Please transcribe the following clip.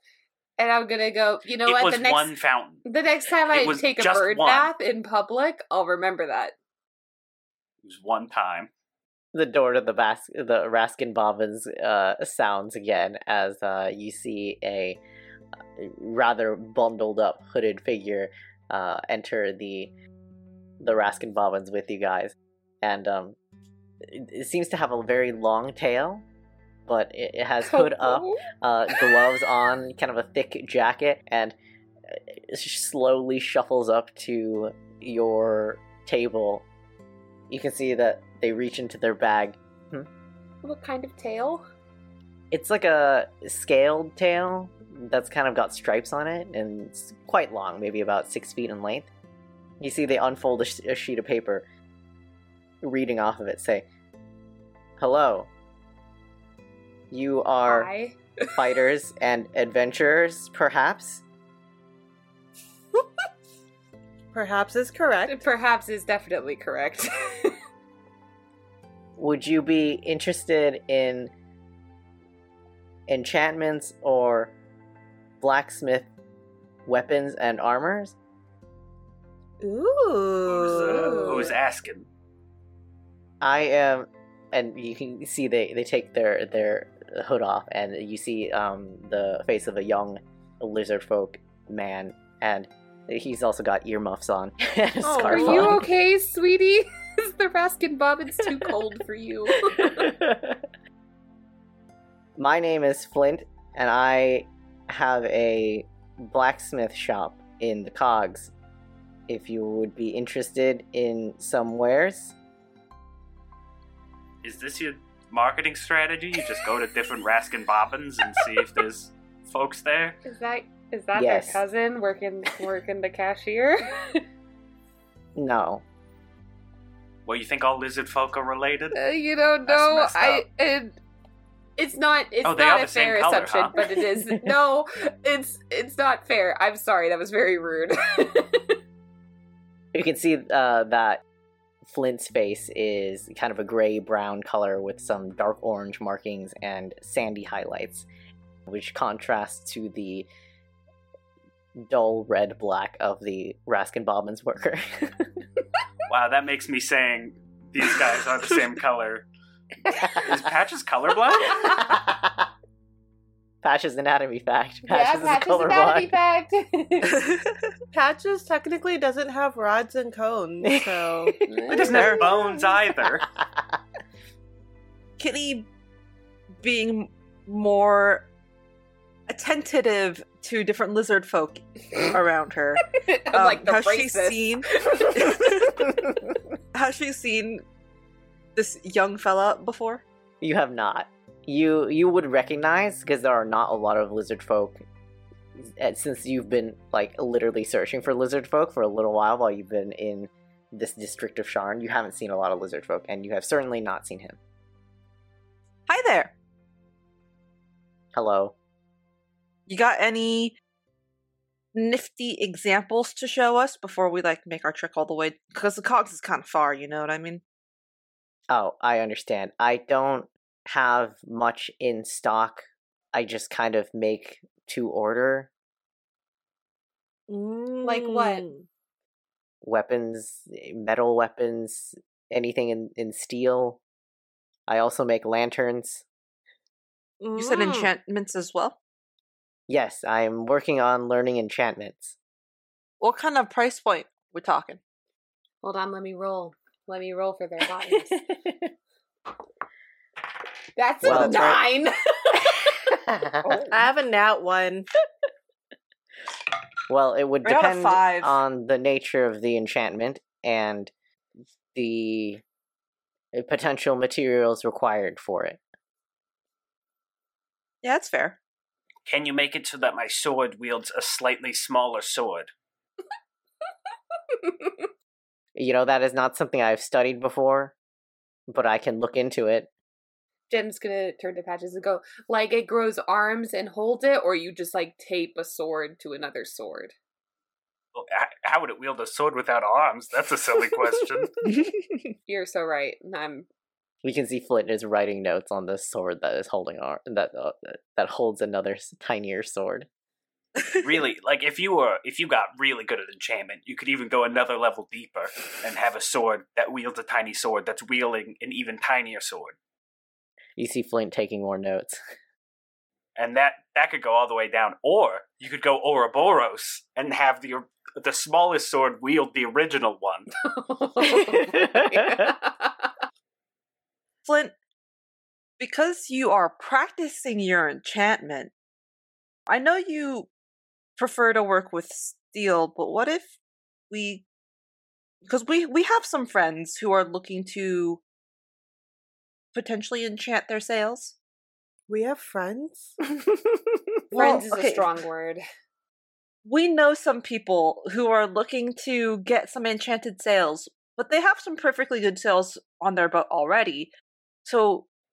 and I'm gonna go. You know it what? was the next one fountain. the next time it I was take a just bird one. bath in public, I'll remember that. It was one time. the door to the bas- the Raskin Bobbins uh, sounds again as uh, you see a uh, rather bundled up hooded figure uh, enter the the Raskin Bobbins with you guys, and um, it, it seems to have a very long tail, but it, it has Oh, hood up, uh, gloves on, kind of a thick jacket, and uh, it slowly shuffles up to your table. You can see that they reach into their bag. What kind of tail? It's like a scaled tail that's kind of got stripes on it, and it's quite long, maybe about six feet in length. You see, they unfold a, sh- a sheet of paper, reading off of it, say, "Hello, you are." Hi. fighters and adventurers, perhaps. Perhaps is correct. Perhaps is definitely correct. Would you be interested in enchantments or blacksmith weapons and armors? Who's, uh, Ooh. who's asking? I am, and you can see they, they take their their hood off, and you see um, the face of a young lizard folk man, and he's also got earmuffs on, and a Oh, Are scarf you on. okay, sweetie? Is the Baskin Bobbins too cold for you? My name is Flint, and I have a blacksmith shop in the Cogs. If you would be interested in some wares, Is this your marketing strategy? You just go to different Raskin Bobbins and see if there's folks there? Is that is that Yes. their cousin working working the cashier? no. Well, you think all lizard folk are related? Uh, you don't That's know. messed I up. it, it's not it's Oh, they are not the a same fair color, assumption, huh? but it is no. It's it's not fair. I'm sorry. That was very rude. You can see uh, that Flint's face is kind of a gray brown color with some dark orange markings and sandy highlights, which contrasts to the dull red black of the Raskin Bobbins worker. Wow, that makes me saying these guys are the same color. Is Patches colorblind? Patch's anatomy fact. Patch's Patches is colorblind. fact. Patches technically doesn't have rods and cones, so It doesn't Fair. have bones either. Kitty being more attentive to different lizard folk around her. I'm Um, like the how she's racist. seen how she's seen this young fella before. you have not. You you would recognize because there are not a lot of lizard folk. and Since you've been like literally searching for lizard folk for a little while while you've been in this district of Sharn, you haven't seen a lot of lizard folk, and you have certainly not seen him. Hi there. Hello. You got any nifty examples to show us before we like make our trek all the way because the cogs is kind of far, you know what I mean? Oh, I understand. I don't have much in stock. I just kind of make to order Like what? Mm. weapons, eh, metal weapons, anything in, in steel. I also make lanterns. You said Mm. enchantments as well. Yes, I'm working on learning enchantments. What kind of price point we're talking? Hold on, let me roll. Let me roll for their bottoms. That's Well, a that's right. nine. I have a nat one. well, it would Right out of depend five. on the nature of the enchantment and the uh, potential materials required for it. Yeah, that's fair. Can you make it so that my sword wields a slightly smaller sword? You know, that is not something I've studied before, but I can look into it. Jen's gonna turn to Patches and go, like it grows arms and holds it, or you just like tape a sword to another sword. Well, h- How would it wield a sword without arms? That's a silly question. You're so right. and I'm We can see Flint is writing notes on the sword that is holding our that uh, that holds another s- tinier sword. really, like if you were if you got really good at enchantment, you could even go another level deeper and have a sword that wields a tiny sword that's wielding an even tinier sword. You see Flint taking more notes. and that that could go all the way down. Or you could go Ouroboros and have the the smallest sword wield the original one. Flint, because you are practicing your enchantment, I know you prefer to work with steel, but what if we because we we have some friends who are looking to potentially enchant their sails. We have friends? Well, Friends is okay. a strong word. we know some people who are looking to get some enchanted sales, but they have some perfectly good sales on their boat already. So,